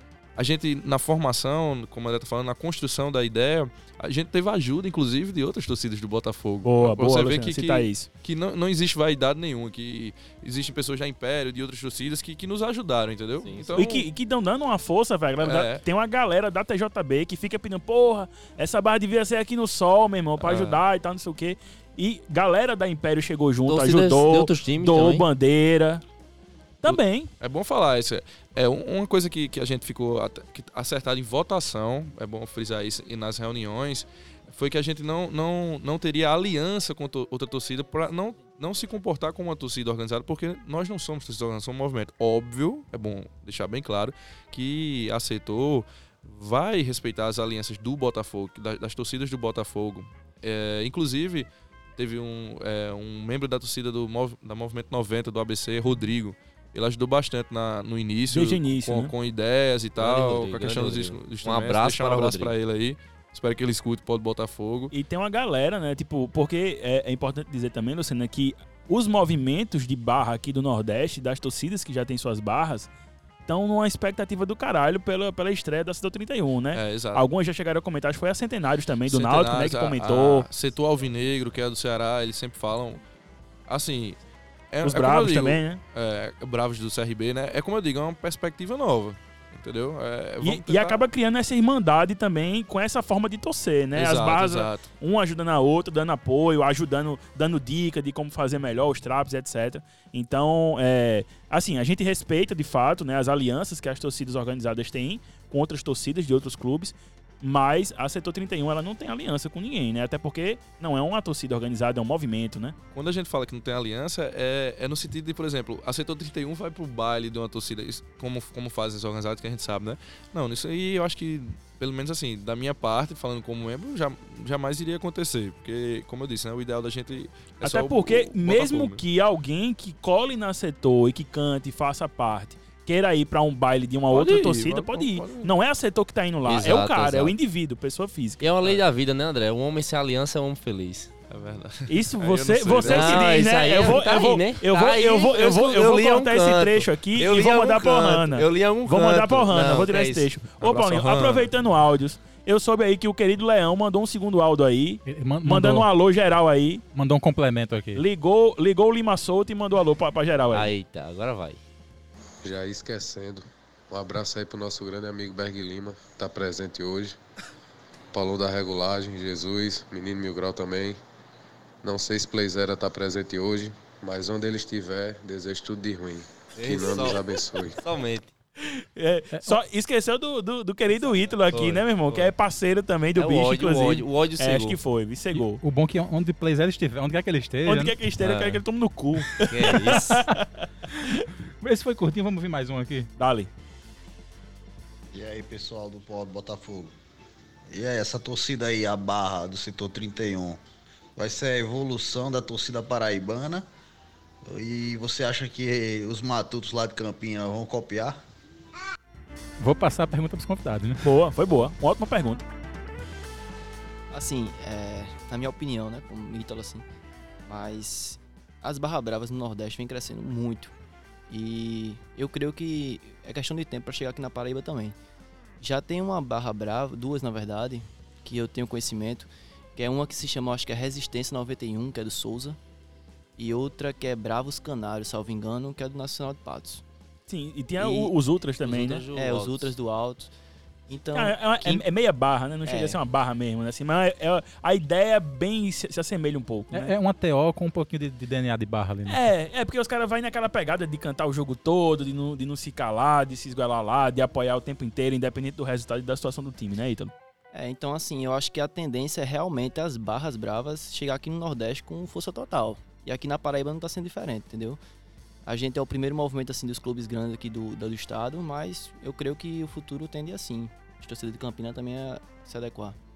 a gente, na formação, como a André tá falando, na construção da ideia, a gente teve ajuda, inclusive, de outras torcidas do Botafogo. Boa, Pra boa, você Luciano, que, cita que, isso. que não, não existe vaidade nenhuma, que existem pessoas da Império, de outras torcidas, que, que nos ajudaram, entendeu? Sim. Então, E que, que dão dando uma força, velho. É. Tem uma galera da TJB que fica pedindo, porra, essa barra devia ser aqui no sol, meu irmão, pra É. ajudar e tal, não sei o quê. E galera da Império chegou junto, Torcidas ajudou, de outros times doou também. bandeira. Também. É bom falar isso. É um- uma coisa que, que a gente ficou acertado em votação, é bom frisar isso, e nas reuniões, foi que a gente não, não, não teria aliança com outra torcida para não, não se comportar como uma torcida organizada, porque nós não somos torcida organizada, somos um movimento. Óbvio, é bom deixar bem claro, que aceitou, vai respeitar as alianças do Botafogo, da- das torcidas do Botafogo. É, inclusive, teve um, é, um membro da torcida do da Movimento 90, do ABC, Rodrigo. Ele ajudou bastante na, no início, Desde o início, com, né? com ideias e tal, Rodrigo, com a questão dos dos Um abraço um para abraço pra Rodrigo. ele aí. Espero que ele escute o Pode Botafogo. E tem uma galera, né? Tipo, porque é, é importante dizer também, Luciana, que os movimentos de barra aqui do Nordeste, das torcidas que já têm suas barras, estão numa expectativa do caralho pela, pela estreia da Cidade 31, né? É, exato. Algumas já chegaram a comentar, acho que foi a Centenários também, do Náutico, né? Que Centenários, comentou. A, a Setor Alvinegro, que é do Ceará, eles sempre falam. Assim. É, os é Bravos digo, também, né? É, Bravos do CRB, né? É como eu digo, é uma perspectiva nova. Entendeu? É, E, e acaba criando essa irmandade também com essa forma de torcer, né? As Exato, barras, exato. um ajudando a outra, dando apoio, ajudando, dando dica de como fazer melhor os traps, etc. Então, é, assim, a gente respeita de fato né, as alianças que as torcidas organizadas têm com outras torcidas de outros clubes, mas a Setor 31 ela não tem aliança com ninguém, né? Até porque não é uma torcida organizada, é um movimento, né? Quando a gente fala que não tem aliança, é, é no sentido de, por exemplo, a Setor 31 vai pro baile de uma torcida, isso- como, como fazem as organizadas que a gente sabe, né? Não, nisso aí eu acho que, pelo menos assim, da minha parte, falando como membro, já, jamais iria acontecer. Porque, como eu disse, né? O ideal da gente é Até o- porque, o mesmo né? que alguém que cole na setor e que cante e faça parte, queira ir pra um baile de uma Pode outra ir, torcida, pode- pode ir. pode ir. Não é a setor que tá indo lá, é o Exato, cara, é o exato. indivíduo, pessoa física. E é uma lei da vida, né, André? Um homem sem aliança é um homem feliz. É verdade. Isso você, você né? que Não, diz, isso né? aí Eu vou, tá eu vou, aí, né? eu Tá vou, eu vou, eu eu vou, eu eu vou um cortar esse trecho aqui Eu e vou mandar canto. Hanna. Eu li algum Vou mandar pro Hanna, vou tirar é esse isso. trecho. Ô, Paulinho, aproveitando áudios, eu soube aí que o querido Leão mandou um segundo áudio aí, Ele man- mandando um mandou, alô geral aí. mandou um complemento aqui. Ligou, ligou o Lima Souto e mandou alô pra, pra geral aí. Eita, agora vai. Já esquecendo. Um abraço aí pro nosso grande amigo Berg Lima, que tá presente hoje. Paulão da Regulagem, Jesus, Menino Mil Grau também. Não sei se Playzera tá presente hoje, mas onde ele estiver, desejo tudo de ruim. Que não nos abençoe. Somente. É, só esqueceu do, do, do querido Ítalo aqui, Foi, né, meu irmão? foi. Que é parceiro também do É o bicho, ódio, o inclusive. ódio, o ódio É, acho que foi, me cegou. O bom é que onde Playzera estiver, onde quer que ele esteja. Onde né? quer que esteja, eu É. quero que ele tome no cu. Que é isso? Esse foi curtinho, vamos ver mais um aqui. Dali. E aí, pessoal do Pó do Botafogo? E aí, essa torcida aí, a barra do setor 31, vai ser a evolução da torcida paraibana? E você acha que os matutos lá de Campina vão copiar? Vou passar a pergunta pros convidados, né? Boa, foi boa. Uma ótima pergunta. Assim, é, na minha opinião, né, como Ítalo, assim, mas as Barra Bravas no Nordeste vem crescendo muito. E eu creio que é questão de tempo para chegar aqui na Paraíba também. Já tem uma Barra Brava, duas na verdade, que eu tenho conhecimento, que é uma que se chama, acho que é Resistência 91, que é do Souza, e outra que é Bravos Canários, salvo engano, que é do Nacional de Patos. Sim, e tinha E os Ultras também, Os né? outros do é, os Altos. Ultras do Alto. Então, é, é- quem- é meia barra, né? Não chega É. a ser uma barra mesmo, né? Assim, mas é- é- a ideia bem se, se assemelha um pouco, né? É, é uma TO com um pouquinho de, de DNA de barra ali, né? É, é porque os caras vão naquela pegada de cantar o jogo todo, de não, de não se calar, de se esguelar lá, de apoiar o tempo inteiro, independente do resultado e da situação do time, né, Ítalo? É, então assim, eu acho que a tendência é realmente as barras bravas chegar aqui no Nordeste com força total. E aqui na Paraíba não tá sendo diferente, entendeu? A gente é o primeiro movimento assim dos clubes grandes aqui do, do estado, mas eu creio que o futuro tende assim. As torcidas de Campina também a se adequar.